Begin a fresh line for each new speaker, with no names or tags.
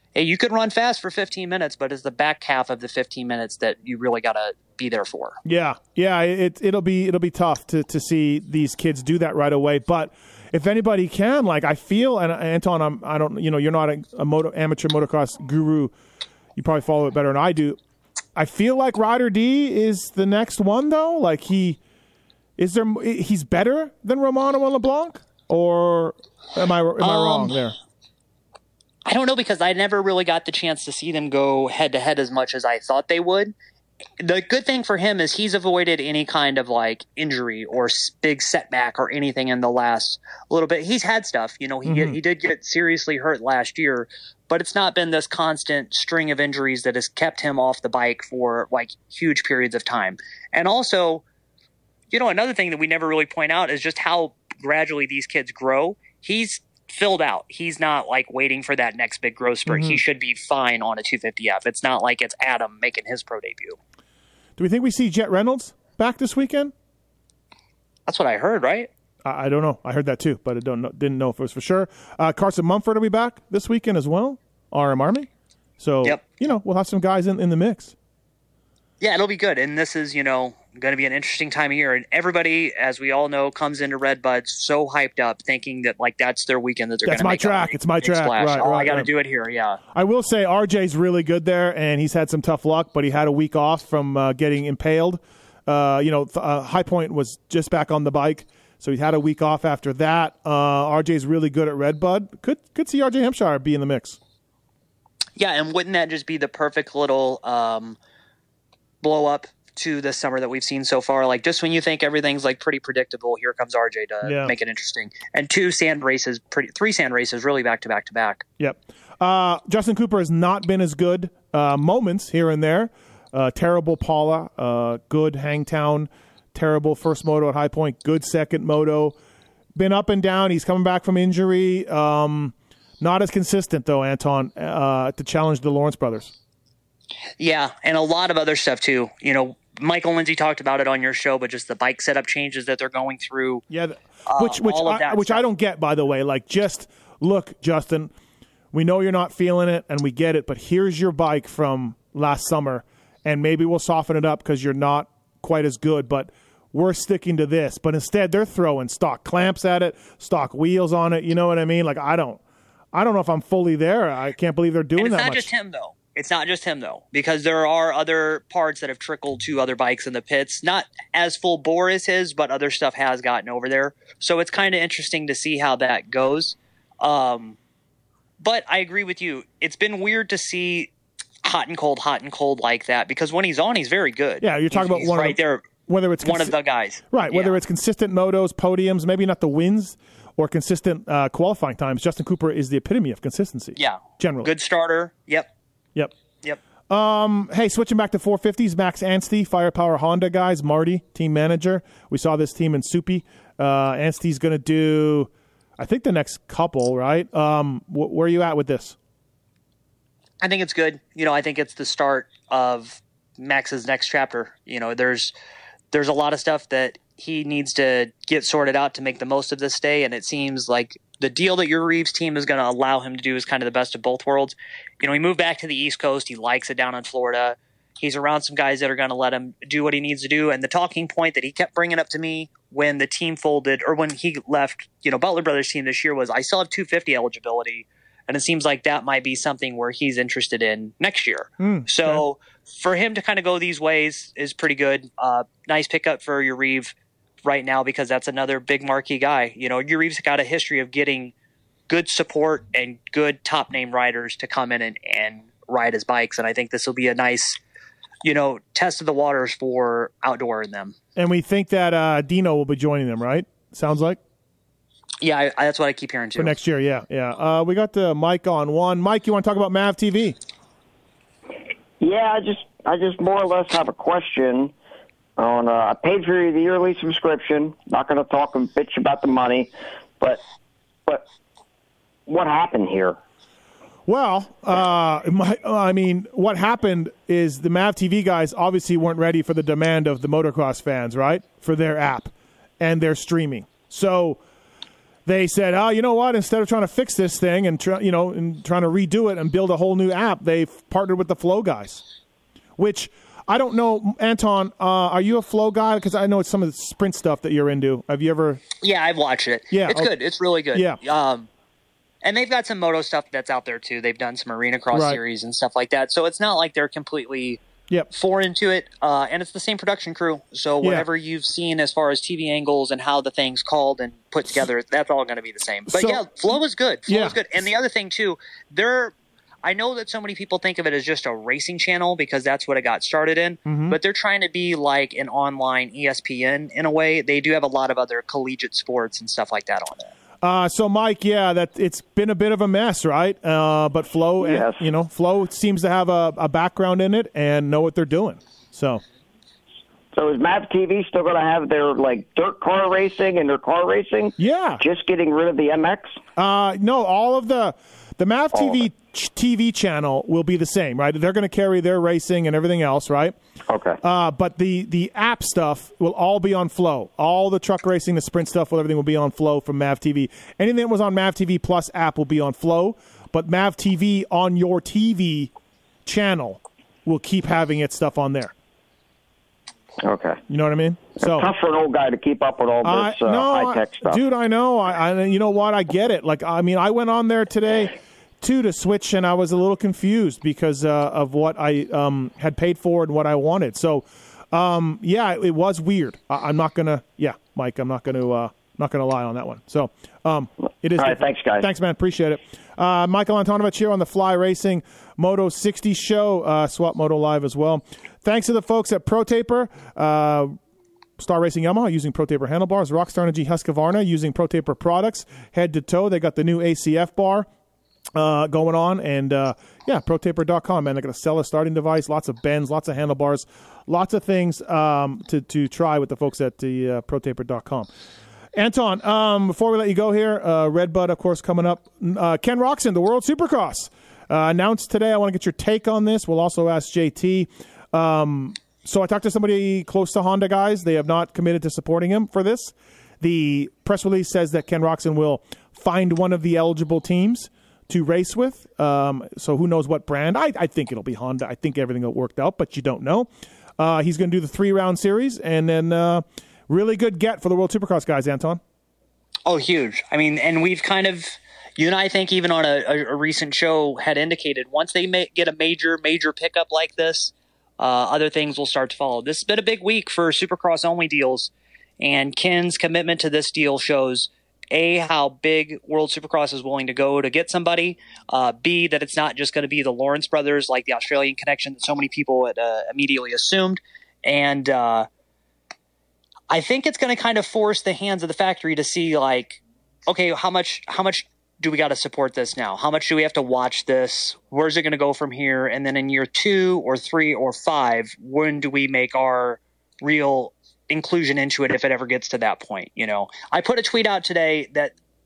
you can run fast for 15 minutes, but it's the back half of the 15 minutes that you really got to be there for.
Yeah, yeah, it it'll be it'll be tough to to see these kids do that right away. But if anybody can, like I feel, and Anton, I'm I don't, you know, you're not a, a moto, amateur motocross guru. You probably follow it better than I do. I feel like Ryder D is the next one though. Like he is there, he's better than Romano and LeBlanc, or am I am I um, wrong there?
I don't know because I never really got the chance to see them go head to head as much as I thought they would. The good thing for him is he's avoided any kind of like injury or big setback or anything in the last little bit. He's had stuff, you know. He get, mm-hmm. he did get seriously hurt last year, but it's not been this constant string of injuries that has kept him off the bike for like huge periods of time. And also, you know, another thing that we never really point out is just how gradually these kids grow. He's filled out. He's not like waiting for that next big growth spurt. He should be fine on a 250F. It's not like it's Adam making his pro debut.
Do we think we see Jett Reynolds back this weekend?
That's what I heard, right?
I, I don't know. I heard that too, but I don't know, didn't know if it was for sure. Uh, Carson Mumford will be back this weekend as well. RM Army. So
Yep.
you know we'll have some guys in, in the mix.
Yeah, it'll be good. And this is, you know, going to be an interesting time of year. And everybody, as we all know, comes into Red Redbud so hyped up, thinking that like that's their weekend that they're going
That's
to
my track.
big-
It's my track.
Splash.
Right,
oh, I got to
right.
do it here. Yeah.
I will say RJ's really good there, and he's had some tough luck, but he had a week off from uh, getting impaled. Uh, you know, th- uh, High Point was just back on the bike, so he had a week off after that. Uh, RJ's really good at Redbud. Could could see RJ Hampshire be in the mix.
Yeah, and wouldn't that just be the perfect little um, blow up to the summer that we've seen so far? Like, just when you think everything's like pretty predictable, here comes RJ to
Yeah.
make it interesting. And two sand races, pretty three sand races, really back to back to back.
Yep. Uh, Justin Cooper has not been as good. Uh, moments here and there. Uh, terrible Pala. Uh, good Hangtown. Terrible first moto at High Point. Good second moto. Been up and down. He's coming back from injury. Um, not as consistent though, Anton, uh, to challenge the Lawrence brothers.
Yeah, and a lot of other stuff too. You know, Michael Lindsay talked about it on your show, but just the bike setup changes that they're going through.
Yeah, th- um, which which
all of
I, which I don't get. By the way, like just look, Justin. We know you're not feeling it, and we get it. But here's your bike from last summer, and maybe we'll soften it up because you're not quite as good. But we're sticking to this. But instead, they're throwing stock clamps at it, stock wheels on it. You know what I mean? Like I don't, I don't know if I'm fully there. I can't believe they're doing
And it's
that
not
much.
just him though. It's not just him though, because there are other parts that have trickled to other bikes in the pits. Not as full bore as his, but other stuff has gotten over there. So it's kind of interesting to see how that goes. Um, but I agree with you. It's been weird to see hot and cold, hot and cold like that because when he's on, he's very good.
Yeah, you're talking
He's-
about
he's
one of
right
the-
there,
whether it's
one of the guys.
Right, whether
Yeah.
it's consistent motos, podiums, maybe not the wins or consistent uh, qualifying times. Justin Cooper is the epitome of consistency.
yeah,
generally.
good starter. Yep,
Yep.
yep.
Hey, switching back to 450s, Max Anstey, Firepower Honda guys, Marty, team manager. We saw this team in Soupy. Uh, Anstey's going to do, I think, the next couple, right? Um, wh- where are you at with this?
I think it's good. You know, I think it's the start of Max's next chapter. You know, there's there's a lot of stuff that he needs to get sorted out to make the most of this day, and it seems like the deal that your Reeves team is going to allow him to do is kind of the best of both worlds. You know, he moved back to the East Coast. He likes it down in Florida. He's around some guys that are going to let him do what he needs to do. And the talking point that he kept bringing up to me when the team folded or when he left, you know, Butler Brothers team this year was I still have 250 eligibility. And it seems like that might be something where he's interested in next year. so for him to kind of go these ways is pretty good. Uh, nice pickup for Urive right now because that's another big marquee guy. You know, Urive's got a history of getting good support and good top name riders to come in and, and ride his bikes. And I think this will be a nice, you know, test of the waters for outdoor in them.
And we think that uh, Dino will be joining them, right? Sounds like
Yeah, I, I, that's what I keep hearing too.
for next year. Yeah, yeah. Uh, we got the mic on one. Mike, you want to talk about Mav TV?
Yeah, I just I just more or less have a question on. Uh, I paid for the yearly subscription. Not going to talk and bitch about the money, but but what happened here?
Well, uh, my, I mean, what happened is the Mav TV guys obviously weren't ready for the demand of the motocross fans, right? For their app and their streaming. So they said, "Oh, you know what? Instead of trying to fix this thing and you know and trying to redo it and build a whole new app, they've partnered with the Flo guys." Which I don't know, Anton. Uh, are you a Flo guy? Because I know it's some of the sprint stuff that you're into. Have you ever?
Yeah, I've watched it.
Yeah,
it's
okay.
good. It's really good.
Yeah.
Um, and they've got some moto stuff that's out there too. They've done some arena cross
Right.
series and stuff like that. So it's not like they're completely
Yep.
foreign to it. Uh, and it's the same production crew. So
Yeah.
whatever you've seen as far as TV angles and how the thing's called and put together, that's all going to be the same. But
So-
yeah, Flo is good. Flo
Yeah.
is good. And the other thing too, they're. I know that so many people think of it as just a racing channel because that's what it got started in,
Mhm.
but they're trying to be like an online ESPN in a way. They do have a lot of other collegiate sports and stuff like that on there.
Uh, so, Mike, yeah, that it's been a bit of a mess, right? Uh, but Flo,
Yes.
you know, Flo seems to have a, a background in it and know what they're doing. So,
So is Mav TV still going to have their like dirt car racing and their car racing?
yeah,
Just getting rid of the MX?
uh, no, all of the the Mav TV ch- TV channel will be the same, right? They're going to carry their racing and everything else, right?
Okay.
Uh, but the the app stuff will all be on Flo. All the truck racing, the sprint stuff, everything will be on Flo from Mav TV. Anything that was on Mav TV Plus app will be on Flo, but Mav TV on your TV channel will keep having its stuff on there.
Okay.
You know what I mean? So
Tough for an old guy to keep up with all this uh,
no,
high tech stuff.
dude, I know. I, I, you know what? I get it. Like, I mean, I went on there today too to switch, and I was a little confused because uh, of what I um, had paid for and what I wanted. So, um, yeah, it was weird. I, I'm not gonna. Yeah, Mike, I'm not gonna. Uh, not gonna lie on that one. So, um, it is.
All right,
different.
thanks, guys.
Thanks, man. Appreciate it. Uh, Michael Antonovich here on the Fly Racing Moto 60 show. Uh, Swap Moto Live as well. Thanks to the folks at ProTaper. Uh, Star Racing Yamaha using ProTaper handlebars. Rockstar Energy Husqvarna using ProTaper products. Head to toe, they got the new ACF bar uh, going on. And uh, yeah, ProTaper.com, man. They're going to sell a starting device, lots of bends, lots of handlebars, lots of things um, to, to try with the folks at the uh, ProTaper.com. Anton, um, before we let you go here, uh, Redbud, of course, coming up. Uh, Ken Roczen, the World Supercross, uh, announced today. I want to get your take on this. We'll also ask JT. Um, so I talked to somebody close to Honda guys. They have not committed to supporting him for this. The press release says that Ken Roczen will find one of the eligible teams to race with. Um, so who knows what brand? I, I think it'll be Honda. I think everything will worked out, but you don't know. Uh, he's going to do the three round series, and then uh, really good get for the World Supercross guys, Anton.
Oh, huge. I mean, and we've kind of, you and I think even on a, a, recent show had indicated once they ma- get a major, major pickup like this, uh, other things will start to follow. This has been a big week for Supercross only deals, and Ken's commitment to this deal shows a how big World Supercross is willing to go to get somebody. Uh, B that it's not just going to be the Lawrence brothers like the Australian connection that so many people had uh, immediately assumed, and uh, I think it's going to kind of force the hands of the factory to see like, okay, how much how much do we got to support this now? How much do we have to watch this? Where's it going to go from here? And then in year two or three or five, when do we make our real inclusion into it if it ever gets to that point? You know, I put a tweet out today that